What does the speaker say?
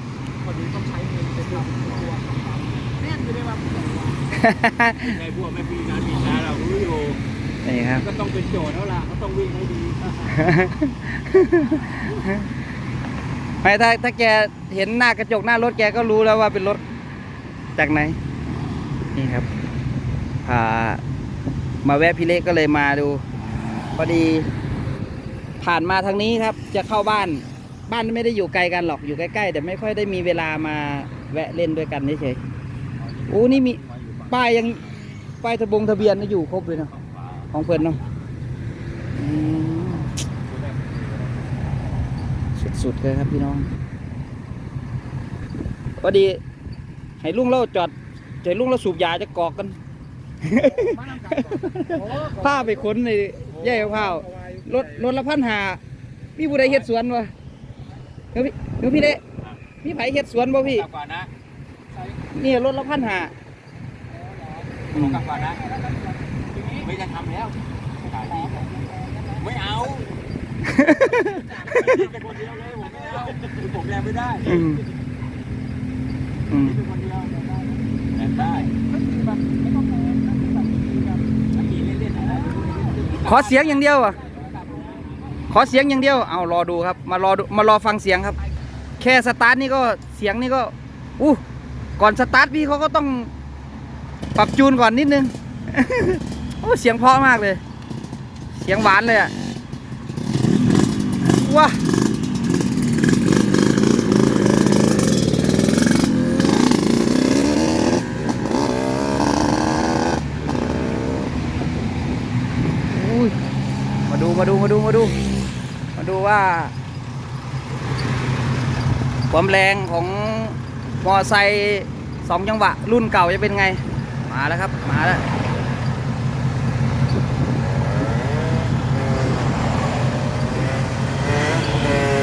พอดีต้องใช้เงินไปทำตัวแน่นอยู่เลยว่า ในพวกแม่พี่นะพี่ชาเรารู้อยู่ นี่ครับ ก็ต้องเป็นโจทย์แล้วล่ะเขาต้องวิ่งให้ดี ไม่ถ้าถ้าแกเห็นหน้ากระจกหน้ารถแกก็รู้แล้วว่าเป็นรถจากไหน นี่ครับพามาแวะพี่เล็กก็เลยมาดูพอดีผ่านมาทางนี้ครับ จะเข้าบ้านบ้านไม่ได้อยู่ไกลกันหรอกอยู่ใกล้ๆแต่ไม่ค่อยได้มีเวลามาแวะเล่นด้วยกันเฉยๆโอ้นี่มีป้ายยังป้ายทะบงทะเบียนอยู่ครบเลยเนาะ ของเพื่อนเนาะอืมสุดๆเลยครับพี่น้องพอดี ให้ลุงเราจอดใจลุงเราสูบยาจะกอกกันมานั่งกันก่อนโอ้ผ้าไปขนในแย่ข้าวรถรถละพันหามีผู้ใดเฮ็ดสวนวะเดี๋ยวพี่เดี๋ยวพี่เด้มีไผเฮ็ดสวนบ่พี่กลับก่อนนะนี่รถละพันหาผมกลับก่อนนะ ไม่จะทำแล้วขายดีไม่เอาเป็นคนเดียวเลยผมไม่เอาผมแรงไม่ได้อืมอืมเป็นคนเดียวแรงได้แบบไม่ต้องแพงนะแบบแบบถ้ามีเล่นๆอะไรขอเสียงอย่างเดียวอะขอเสียงอย่างเดียว เอารอดูครับ มารอดูมารอฟังเสียงครับ แค่สตาร์ทนี่ก็เสียงนี่ก็อู้ก่อนสตาร์ทพี่เขาก็ต้องปรับจูนก่อนนิดนึง โอ้เสียงเพราะมากเลย เสียงหวานเลยอะว้าอุ้ยมาดูมาดูมาดูมาดู มาดูว่า ความแรงของมอไซค์สองจังหวะ รุ่นเก่าจะเป็นไง มาแล้วครับ มาแล้ว